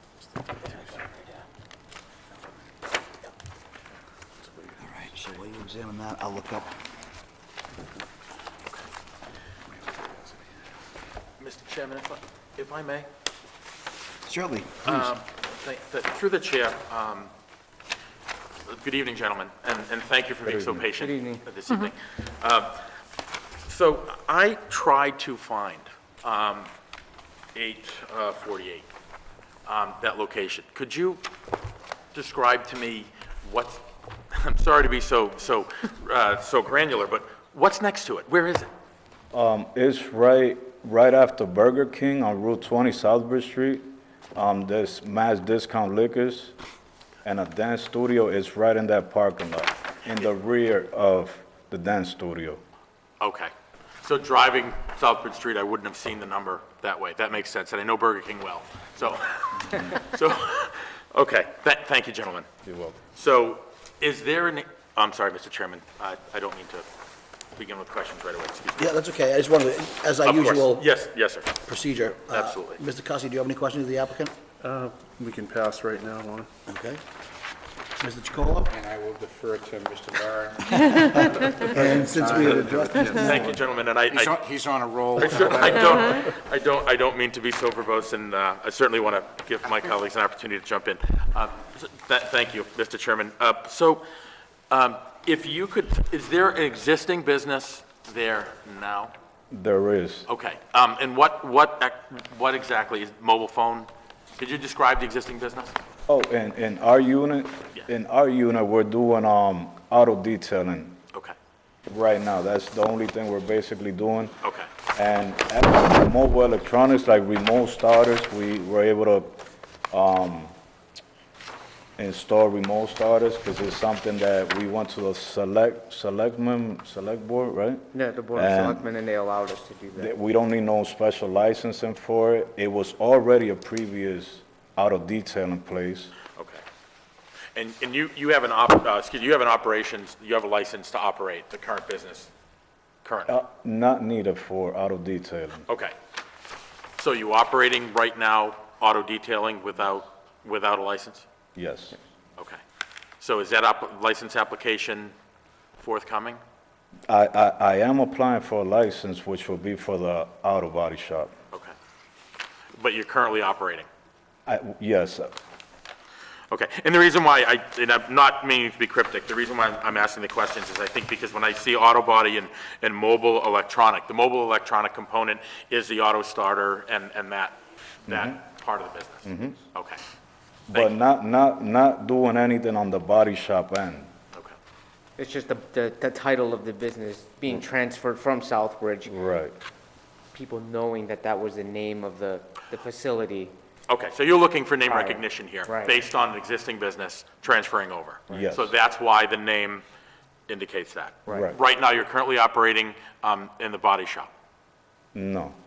examine that, I'll look up. Mr. Chairman, if I- if I may, Certainly, um, th- th- through the chair, um, good evening, gentlemen, and and thank you for being so patient this evening. Um, So I tried to find um, 848, um, that location. Could you describe to me what's, I'm sorry to be so, so, uh, so granular, but what's next to it? Where is it? It's right, right after Burger King on Route 20, Southbridge Street. Um, there's Mass Discount Liquors and a dance studio is right in that parking lot, in the rear of the dance studio. Okay. So driving Southbridge Street, I wouldn't have seen the number that way. That makes sense, and I know Burger King well. So, so, okay, Tha- thank you, gentlemen. You're welcome. So is there an, I'm sorry, Mr. Chairman, I I don't mean to begin with questions right away, excuse me. yeah, that's okay, I just wanted, as our Of course. usual Yes, yes, sir. procedure. uh, Absolutely. Mr. Cussie, do you have any questions of the applicant? Uh, We can pass right now on it. Okay. Mr. Chacolo? And I will defer to Mr. Barron. And since we have addressed Thank you, gentlemen, and I, He's I on- He's on a roll. I cer- I don't, I don't, I don't mean to be so verbose, and uh, I certainly want to give my colleagues an opportunity to jump in. Uh, th- th- Thank you, Mr. Chairman. Uh, So um, if you could, is there an existing business there now? There is. Okay, Um, and what, what, ac- what exactly is mobile phone? Could you describe the existing business? Oh, and in our unit, Yeah. in our unit, we're doing, um, auto detailing Okay, right now. That's the only thing we're basically doing. okay, And after mobile electronics, like remote starters, we were able to um, install remote starters because it's something that we went to the select, selectmen, select board, right? Yeah, the Board of And- Selectmen, and they allowed us to do That that. We don't need no special licensing for it. It was already a previous auto detailing place. okay. And, and you, you have an, op- uh, excuse, you have an operations, you have a license to operate the current business currently? Uh, Not needed for auto detailing. Okay. So you operating right now auto detailing without, without a license? Yes, Okay. So is that app- license application forthcoming? I, I, I am applying for a license, which will be for the auto body shop. Okay. But you're currently operating? I, yes, Okay, and the reason why I, and I'm not meaning to be cryptic, the reason why I'm- I'm asking the questions is I think because when I see auto body and, and mobile electronic, the mobile electronic component is the auto starter and, and that, that Mm-hmm. part of the business. Okay, But not, not, not doing anything on the body shop end. okay. It's just the, the, the title of the business being transferred from Southbridge, Right. people knowing that that was the name of the, the facility. Okay, so you're looking for name Right. recognition here? Right. Based on an existing business transferring over? Yes. So that's why the name indicates that? Right. Right now, you're currently operating um, in the body shop? No.